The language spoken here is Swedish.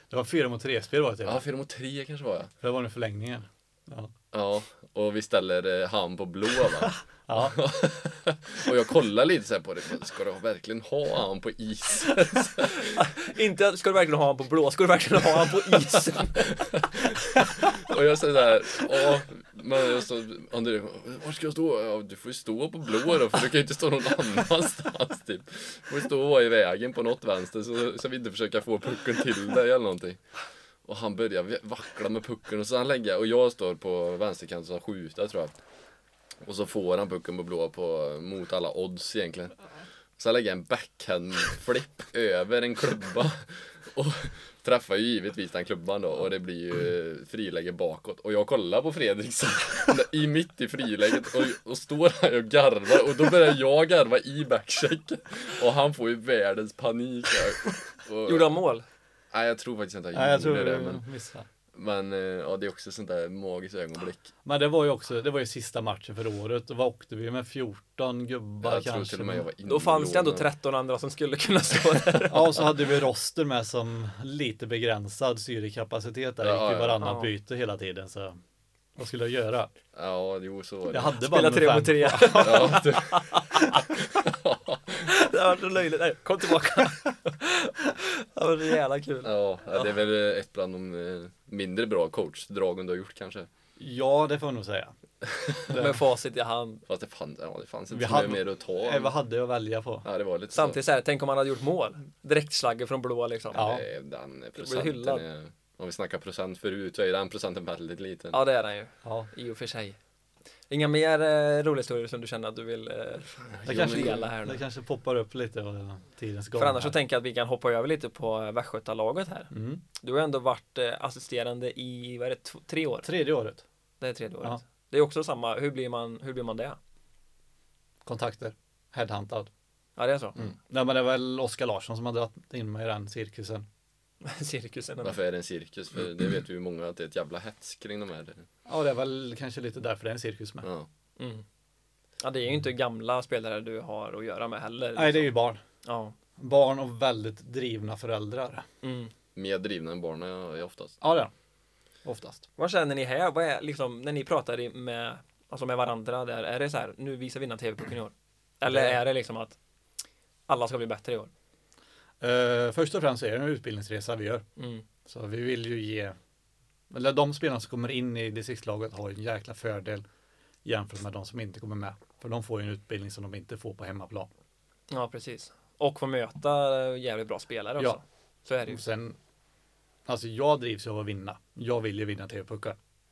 Det var fyra mot tre spel var det till. Ja, fyra mot tre kanske var jag. Det var nu förlängningen. Ja. Ja, och vi ställer eh, han på blå va. Ja. Och jag kollar lite så här på det, ska du verkligen ha han på is? Inte, att- ska du verkligen ha han på blå? Ska du verkligen ha han på isen? Och jag säger så här, ja, men jag står, André, var ska jag stå? Ja, du får ju stå på blå då, för du kan ju inte stå någon annanstans typ. Du får ju stå och vara i vägen på något vänster så, så vi inte försöker få pucken till dig eller någonting. Och han börjar vackla med pucken och sen lägger jag- och jag står på vänsterkanten som skjuter tror jag. Och så får han pucken på blå på, mot alla odds egentligen. Sen lägger jag en backhand-flipp över en klubba. Och träffar ju givetvis den klubban då och det blir ju eh, friläge bakåt. Och jag kollar på Fredriksson i mitt i friläget och, och står här och garvar och då börjar jag garva i backchecken. Och han får ju världens panik. här. Och, Gjorde han mål? Nej jag tror faktiskt inte han Ja, jag tror gjorde det. du Men, missade. men eh, ja, det är också sånt där magiskt ögonblick. Men det var ju också, det var ju sista matchen för året. Och vad åkte vi med? 14 gubbar Jag tror kanske? till och med jag var inne Då fanns det ändå i 13 andra som skulle kunna stå där. Ja, och så hade vi roster med som lite begränsad syrekapacitet där. Ja, gick ju ja, varannan ja. byte hela tiden. Så vad skulle jag göra? Ja, jo så var Jag det. hade bara Spela nummer tre fem mot tre. Ja, det- Det var så löjligt. Nej, kom tillbaka. Det var så jävla kul. Ja, det är väl ett bland de eh, mindre bra coachdragen du har gjort kanske. Ja, det får jag nog säga. Med facit i hand. Fast det fanns, ja, det fanns Vi inte hade- så mycket mer att ta. Eh, Vad hade jag att välja på? Ja, det var lite Samtidigt så här, tänk om han hade gjort mål. Direktslagger från blå liksom. Ja. Ja, så. Eh, Den procenten hyllad. är, om vi snackar procent förut så är den procenten väldigt liten. det är han ju. Ja, I och för sig. Inga mer eh, roliga historier som du känner att du vill eh, det, Jo, kanske, men- dela här det nu. kanske poppar upp lite och tidens gång. För annars så här. tänker jag att vi kan hoppa över lite på eh, Västgötalaget här. mm. Du har ändå varit eh, assisterande i, vad är det, tv- tre år? Tredje året, Det är tredje året. Ja. Det är också samma, hur blir man, hur blir man det? kontakter, headhuntad. Ja, det är så. Mm. Nej, men det var väl Oskar Larsson som hade dragit in mig i den cirkusen. Cirkusen. Varför är det en cirkus? För det vet vi ju många att det är ett jävla hets kring de här. Ja, det är väl kanske lite därför det är en cirkus med. Ja. Mm. Ja, det är ju inte gamla spelare du har att göra med heller. Mm. Nej, det är ju liksom. barn. Ja. Barn och väldigt drivna föräldrar. Mm. Mer drivna än barnen är oftast. Ja, det är de. Oftast. Vad känner ni här? Vad är liksom när ni pratar i- med, alltså med varandra där? Är det så här, nu visar vi innan TV-pucken i år? Eller Det- är det liksom att alla ska bli bättre i år? Eh, först och främst är det en utbildningsresa vi gör. Mm. Så vi vill ju ge, eller de spelarna som kommer in i distriktslaget har ju en jäkla fördel jämfört med de som inte kommer med. För de får ju en utbildning som de inte får på hemmaplan. Ja, precis. Och få möta eh, jävligt bra spelare också. Ja. Ja. Så är det ju. Och sen, alltså jag drivs ju av att vinna. Jag vill ju vinna TV-puckar.